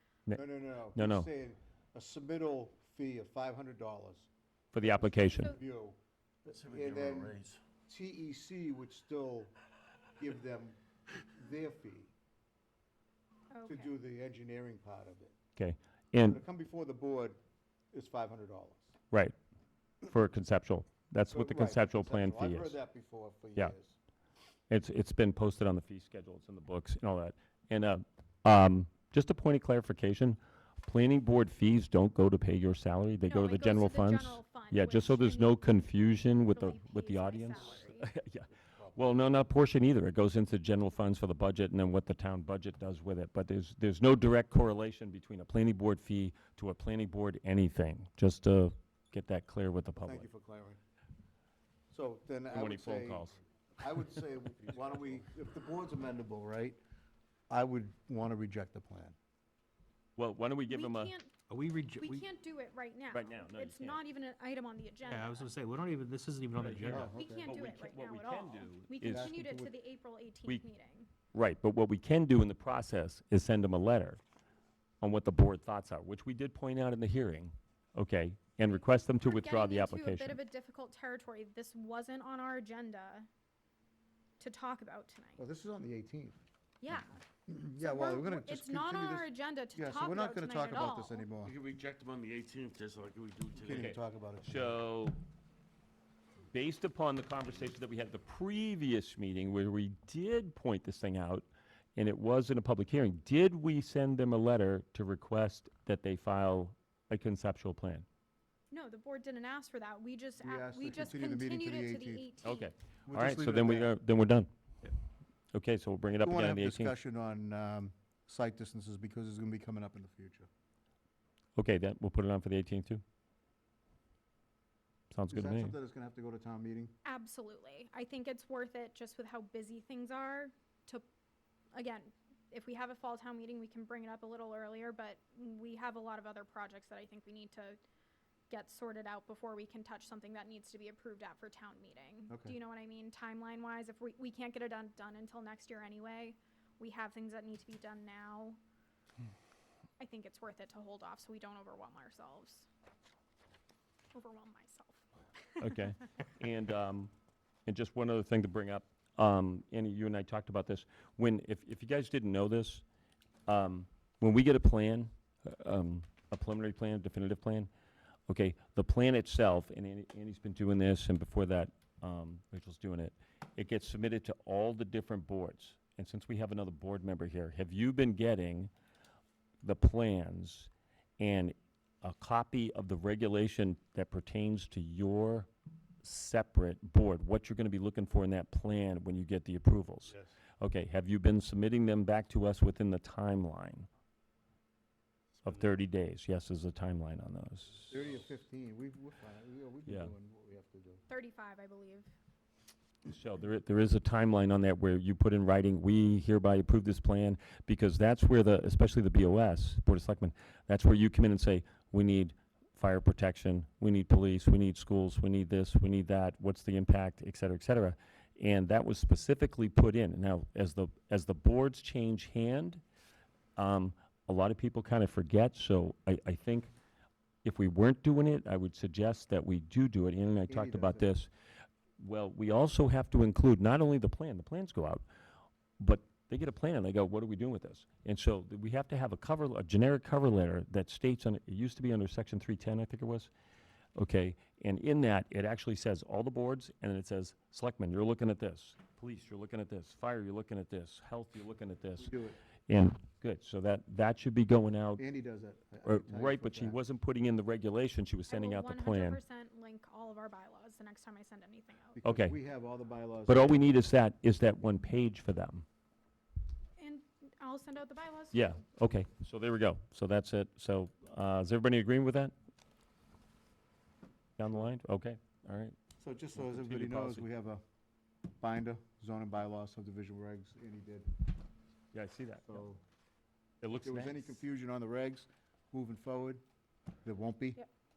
No, no, no, No, no. no. He's saying a submittal fee of five hundred dollars, For the application. So- view. See if we And give him then a raise. TEC would still give them their fee to Okay. do the engineering part of it. Okay. But And, to come before the board is five hundred dollars. right, for a conceptual. That's what the conceptual plan fee I've heard is. that before for Yeah. years. It's, it's been posted on the fee schedule, it's in the books and all that. And, uh, um, just a point of clarification, planning board fees don't go to pay your salary, they No, go to it the goes general to the funds. general fund, Yeah, just so which there's then no confusion with the, only with pays the my audience. salary. Yeah. Well, no, not portion either. It goes into general funds for the budget and then what the town budget does with it. But there's, there's no direct correlation between a planning board fee to a planning board anything, just to get that clear with the public. Thank you for clarifying. So then I How many would phone say, calls? I would say, why don't we, if the board's amendable, right? I would want to reject the plan. Well, why don't we We give them a, can't, Are we reje- we can't do it right now. Right now, no, you It's can't. not even an item on the agenda. Yeah, I was gonna say, we don't even, this isn't even on the agenda. We can't What do we it can- right what now we at can all. do We is- continued it to the April We- eighteenth meeting. right, but what we can do in the process is send them a letter on what the board thoughts are, which we did point out in the hearing, okay? And request them to We're withdraw getting the into application. A bit of a difficult territory. This wasn't on our agenda to talk about tonight. Well, this is on the eighteenth. Yeah. Yeah, well, We're- we're going we're- to just It's not on continue our this. agenda to Yeah, talk so we're not about going to tonight talk at about this all. anymore. We can reject him on the 18th, just like we do Can't today. even talk about it. tonight. So, based upon the conversation that we had at the previous meeting where we did point this thing out, and it was in a public hearing, did we send them a letter to request that they file a conceptual plan? No, the board didn't ask for that. We just, We ac- asked we to just continue the meeting continued to it to the the 18th. Okay, all We'll right, just leave so it then at we, that. are then we're done. Okay, so we'll bring it up We want again to on have the 18th. discussion on um, site distances because it's going to be coming up in the future. Okay, then, we'll put it on for the 18th too. Sounds Is good that to me. something that's going to have to go to town meeting? Absolutely. I think it's worth it just with how busy things are to, again, if we have a fall town meeting, we can bring it up a little earlier, but we have a lot of other projects that I think we need to get sorted out before we can touch something that needs to be approved at for town meeting. Okay. Do you know what I mean? Timeline wise, if we, we can't get it done, done until next year anyway, we have things that need to be done now. I think it's worth it to hold off so we don't overwhelm ourselves. Overwhelm myself. Okay. And, um, and just one other thing to bring up, um, Annie, you and I talked about this. When, if, if you guys didn't know this, um, when we get a plan, uh, um, a preliminary plan, definitive plan, okay, the plan itself, and Annie, Annie's been doing this, and before that, um, Rachel's doing it, it gets submitted to all the different boards. And since we have another board member here, have you been getting the plans and a copy of the regulation that pertains to your separate board, what you're gonna be looking for in that plan when you get the approvals? Yes. Okay, have you been submitting them back to us within the timeline of thirty days? Yes, there's a timeline on those. 30 or 15, we, we're fine, we, we've been Yeah. doing what we have to do. Thirty-five, I believe. So there, i- there is a timeline on that where you put in writing, we hereby approve this plan, because that's where the, especially the BOS, Board of Selectmen, that's where you come in and say, we need fire protection, we need police, we need schools, we need this, we need that, what's the impact, et cetera, et cetera. And that was specifically put in. Now, as the, as the boards change hand, um, a lot of people kind of forget, so I, I think if we weren't doing it, I would suggest that we do do it. Ann and I talked does about it. this. Well, we also have to include not only the plan, the plans go out, but they get a plan and they go, what are we doing with this? And so th- we have to have a cover, a generic cover letter that states on, it used to be under section three ten, I think it was. Okay, and in that, it actually says all the boards, and then it says, selectmen, you're looking at this, police, you're looking at this, fire, you're looking at this, health, you're looking at this. We do it, And, good, so that, that should be going out, Andy does that. I- I or- can tell you right, for a but she fact. wasn't putting in the regulation, she was sending out the I will plan. 100% link all of our bylaws the next time I send anything out. Because Okay. We have all the bylaws. But all we need is that, is that one page for them. And I'll send out the bylaws. Yeah, okay, so there we go, so that's it, so, uh, is everybody agreeing with that? Down the line, okay, all right, So just so We'll as continue everybody knows, policy. we have a binder, zoning bylaws, subdivision regs, Andy did. yeah, I see that, Yeah. So it if looks there was nice. any confusion on the regs, moving forward, there won't be. Yep.